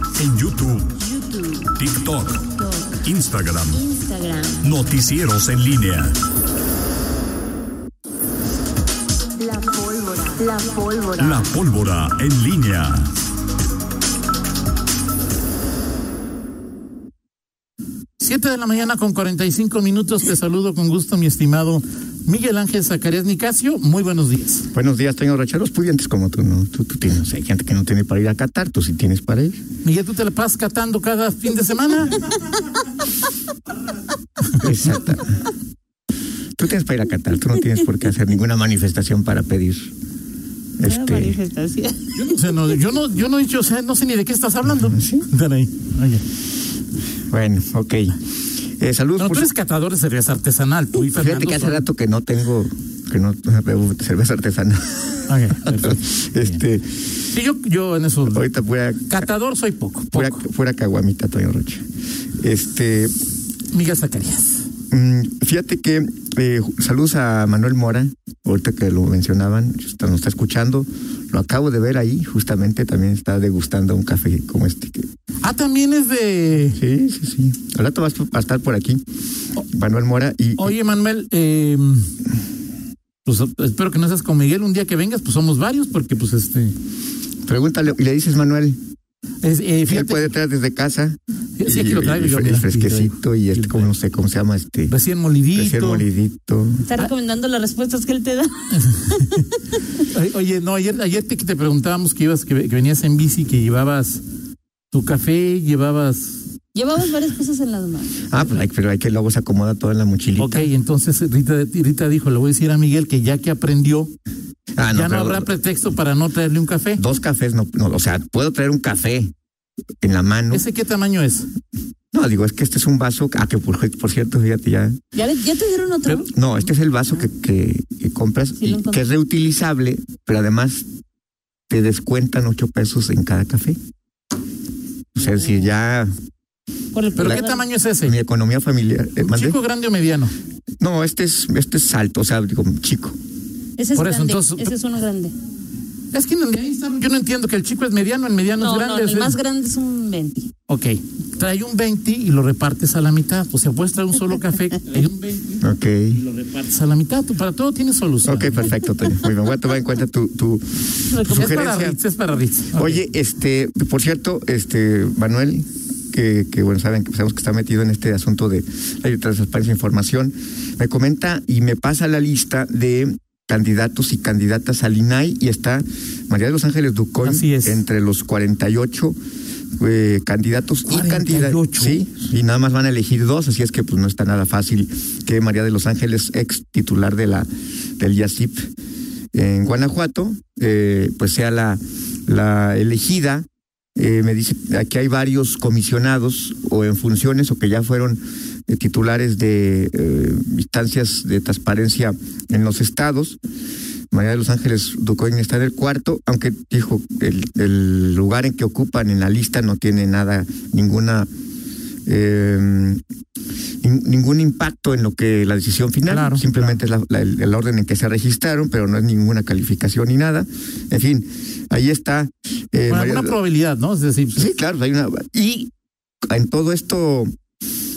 En YouTube, YouTube, TikTok, TikTok, Instagram, Instagram, noticieros en línea. la pólvora, la pólvora, La pólvora en línea. Siete de la mañana con 45 minutos. Te saludo con gusto, mi estimado Miguel Ángel Zacarías Nicasio. Muy buenos días. Buenos días, tengo racheros pudientes como tú, ¿no? Tú, tú tienes, hay gente que no tiene para ir a Qatar, tú sí tienes para ir. Miguel, ¿tú te la pasas catando cada fin de semana? Exacto. tú tienes para ir a Qatar, tú no tienes por qué hacer ninguna manifestación para pedir. Este, manifestación. Yo no sé, no, yo no, yo no he dicho, o sea, no sé ni de qué estás hablando. Ah, Sí. Dale ahí. Oye. bueno, ok. Eh, saludos No, por tú eres catador de cerveza artesanal, tú y Fernando. Fíjate que hace son- rato que no tengo, que no bebo cerveza artesana. Ok, perfecto. este, Sí, yo, yo en eso. ahorita voy a Catador soy poco. fuera, poco. fuera caguamita, Toño Rocha. Este, Miguel Zacarías. Mm, Fíjate que eh, saludos a Manuel Mora, ahorita que lo mencionaban, está- nos está escuchando, lo acabo de ver ahí, justamente también está degustando un café como este. que- Ah, también es de. Sí, sí, sí. Al rato vas a estar por aquí, Manuel Mora, y Oye, Manuel, eh, pues espero que no seas con Miguel un día que vengas, pues somos varios, porque pues este. pregúntale, y le dices Manuel, Es, eh, él fíjate, puede traer desde casa. Sí, aquí lo traigo pues, y, yo, fre- mira. fresquecito y este, Sí, como no sé cómo se llama, este, recién molidito. recién molidito. Está recomendando las respuestas que él te da. Ay, Oye, no, ayer, ayer te, te preguntábamos que ibas, que, ve- que venías en bici, que llevabas tu café, llevabas. Llevamos varias cosas en las manos. Ah, pues, hay- pero hay que luego se acomoda todo en la mochilita. Ok, entonces Rita, Rita dijo, le voy a decir a Miguel que ya que aprendió, Ah, ya no pero- habrá pretexto para no traerle un café. dos cafés, no, no, o sea, puedo traer un café en la mano. ¿Ese qué tamaño es? No, digo, es que este es un vaso, ah, que por, por cierto, fíjate ya. ¿Ya, le- ya te dieron otro? Pero- No, este es el vaso que, que, que compras, Sí, lo y encontré. que es reutilizable, pero además te descuentan ocho pesos en cada café. O sea, si ya por el ¿Pero la- qué tamaño es ese? mi economía familiar... eh, ¿mandé? ¿Chico, grande o mediano? No, este es, este es alto, o sea, digo, chico. Ese es por eso, grande. entonces- Ese es uno grande. Es que en- ahí está, yo no entiendo que el chico es mediano, el mediano No, no, es grande. es- el más grande es un 20. Ok, trae un 20 y lo repartes a la mitad. O sea, puedes traer un solo café, trae un 20 Ok. y lo repartes a la mitad. Tú, para todo tienes solución. Ok, perfecto, Toño. Muy bien, voy a tomar en cuenta tu, tu Es para sugerencia. Ritz, es para Ritz. Ok. Oye, este, por cierto, este, Manuel, que, que bueno, saben, que sabemos que está metido en este asunto de la transparencia de información, me comenta y me pasa la lista de candidatos y candidatas al INAI y está María de los Ángeles Ducoy Así es. entre los 48 eh, candidatos y 48. candidatas. Sí, y nada más van a elegir dos, así es que pues no está nada fácil que María de los Ángeles, ex titular de la del IACIP en Guanajuato, eh, pues sea la, la elegida. Eh, me dice, aquí hay varios comisionados o en funciones o que ya fueron eh, titulares de eh, instancias de transparencia en los estados. María de los Ángeles Ducoin está en el cuarto, aunque dijo el, el lugar en que ocupan en la lista no tiene nada, ninguna eh, nin- ningún impacto en lo que la decisión final, Claro, simplemente es la- la- el, el orden en que se registraron, pero no es ninguna calificación ni nada. En fin, ahí está. eh, Con María- alguna probabilidad, ¿no? Es decir, Sí, claro, hay una. Y en todo esto, eh,